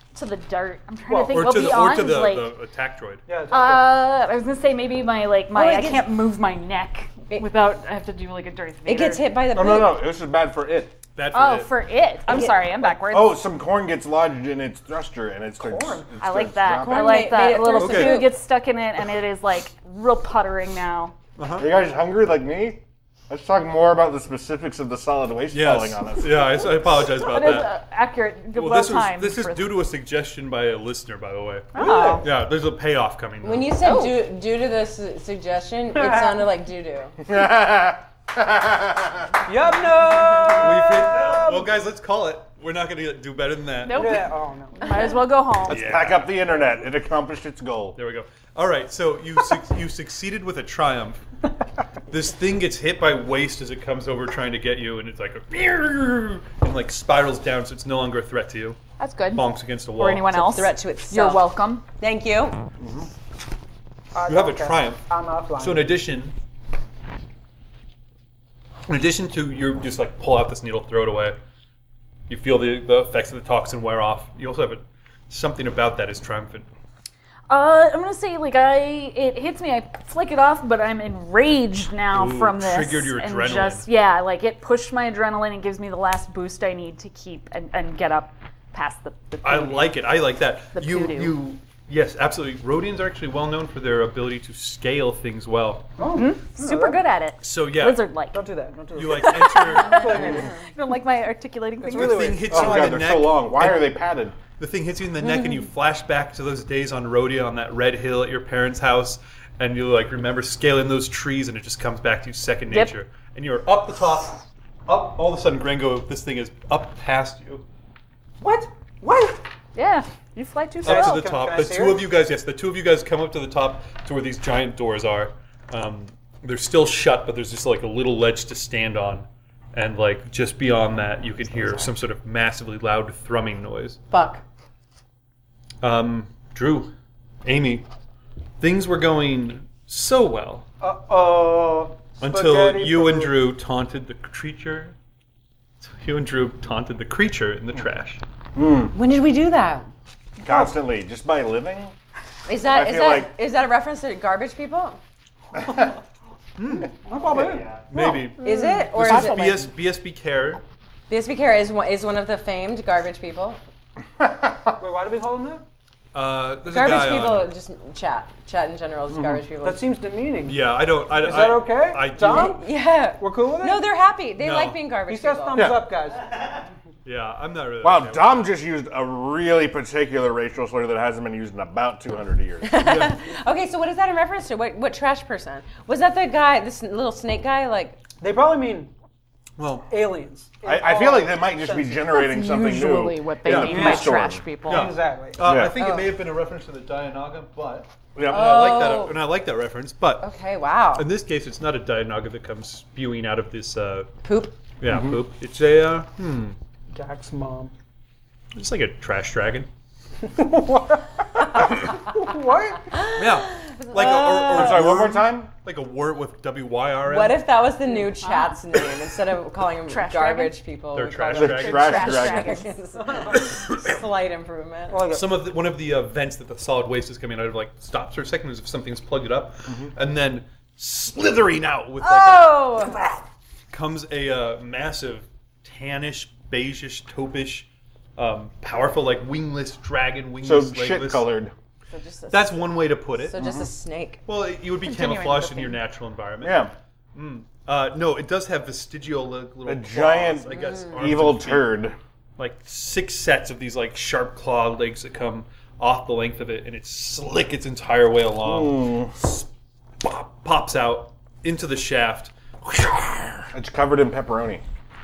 to the dirt. I'm trying Well, to think. or Well, to the or beyond to the, like. the attack droid. Yeah, it's Uh, I was gonna say maybe my like my Oh, it I gets- can't move my neck It- without I have to do like a Darth Vader. It gets hit by the No, Oh, no, no. This is bad for it. That's Oh, what it. for it. I'm get- sorry, I'm backwards. Oh, some corn gets lodged in its thruster and it starts. Corn. I like that. I Corn like made- that. made it a little through some food soup. gets stuck in it, and it is like real puttering now. Are you guys hungry like me? Let's talk more about the specifics of the solid waste falling Yes. on us. Yeah, I, I apologize about That is uh, that. accurate. Good Well, well this was timed this is for- due to a suggestion by a listener, by the way. Oh. Yeah, there's a payoff coming. though. When you said due, due to this suggestion, it sounded like doo doo. Yub nub. We've hit- well, guys, let's call it. We're not going to do better than that. Um, Nope. Yeah, oh no. Might as well go home. Yeah. Pack up the internet. It accomplished its goal. There we go. All right, so you suc you succeeded with a triumph. This thing gets hit by waste as it comes over trying to get you, and it's like a and like spirals down, so it's no longer a threat to you. That's good. Bonks against a wall. Or anyone else. Threat to itself. You're welcome. Thank you. You have a triumph. I'm offline. So in addition, in addition to you just like pull out this needle, throw it away. You feel the, the effects of the toxin wear off. You also have a, something about that is triumphant. Uh, I'm gonna say like I it hits me, I flick it off, but I'm enraged now Ooh, from this. triggered your and adrenaline. Just, yeah, like it pushed my adrenaline and gives me the last boost I need to keep and, and get up past the. the I podium. like it. I like that. The you voodoo. you yes, absolutely. Rhodians are actually well known for their ability to scale things well. super good at it. So yeah, Lizard-like. Don't do that. Don't do that. you like enter. You don't like my articulating things. the thing hits Oh you in god, the they're neck. so long. Why and- are they padded? The thing hits you in the neck, and you flash back to those days on Rhodia on that red hill at your parents' house, and you like remember scaling those trees, and it just comes back to you second Yep. nature. And you're up the top, up. All of a sudden, Gringo, this thing is up past you, What? What? Yeah, you fly too up slow. to the can- top. can I the see two her? of you guys, yes, the two of you guys come up to the top to where these giant doors are. Um, they're still shut, but there's just like a little ledge to stand on, and like just beyond that, you can hear some sort of massively loud thrumming noise. Fuck. Um, Drew, Amy, things were going so well Uh oh. until you and Drew taunted the creature. You and Drew taunted the creature in the Hmm. trash. When did we do that? Constantly, just by living? Is that I is feel that like- is that a reference to garbage people? Maybe. Is it or This is is it BS, BSB care. the SBK is one is one of the famed garbage people? Wait, why do we call him that? Uh, there's a Garbage guy on- people just chat chat in general is garbage Mm-hmm. people. That seems demeaning. Yeah, I don't. I, is that okay, I, do- Tom? yeah. We're cool with it? No, they're happy. They No. like being garbage He says people. thumbs Yeah. up, guys. Yeah, I'm not really. Wow, okay with Dom just used a really particular racial slur that hasn't been used in about 200 years. Okay, so what is that in reference to? What what trash person? Was that the guy, this little snake guy? Like They probably mean Well, aliens. in I, I feel all like they might just be senses. generating something new. Usually, what they in a mean food by store. trash people. Yeah. Exactly. uh, I Yeah. think it may have been a reference to the Dianaga, but Yep. and I like Oh. that, and I like that reference. But Okay, wow. in this case, it's not a Dianaga that comes spewing out of this. Uh, Poop. yeah, Mm-hmm. poop. It's a uh, hmm, Jack's mom. it's like a trash dragon. What? Oh, Yeah, like a, or, or Sorry, one more time. like a word with W Y R M. What if that was the new chat's name? Instead of calling them Trash garbage people, They're we call trash them dragons. Trash Trash dragon. dragons. Slight improvement. Like a- some of the, one of the uh, vents that the solid waste is coming out of like stops for a second as if something's plugged it up, Mm-hmm. and then slithering out with like Oh, a, comes a uh, massive tannish, beigeish, taupish, um, powerful like wingless dragon, So wingless shit legless- colored. So just a, That's one way to put it. so just a snake. well, it, you would be Continuing with camouflaged the in your theme. natural environment. Yeah. Uh, no, it does have vestigial li- little claws, giant I guess, Mm. arms and Evil feet. turd. like six sets of these like sharp clawed legs that come off the length of it and it's slick its entire way along S- pop, pops out into the shaft It's covered in pepperoni.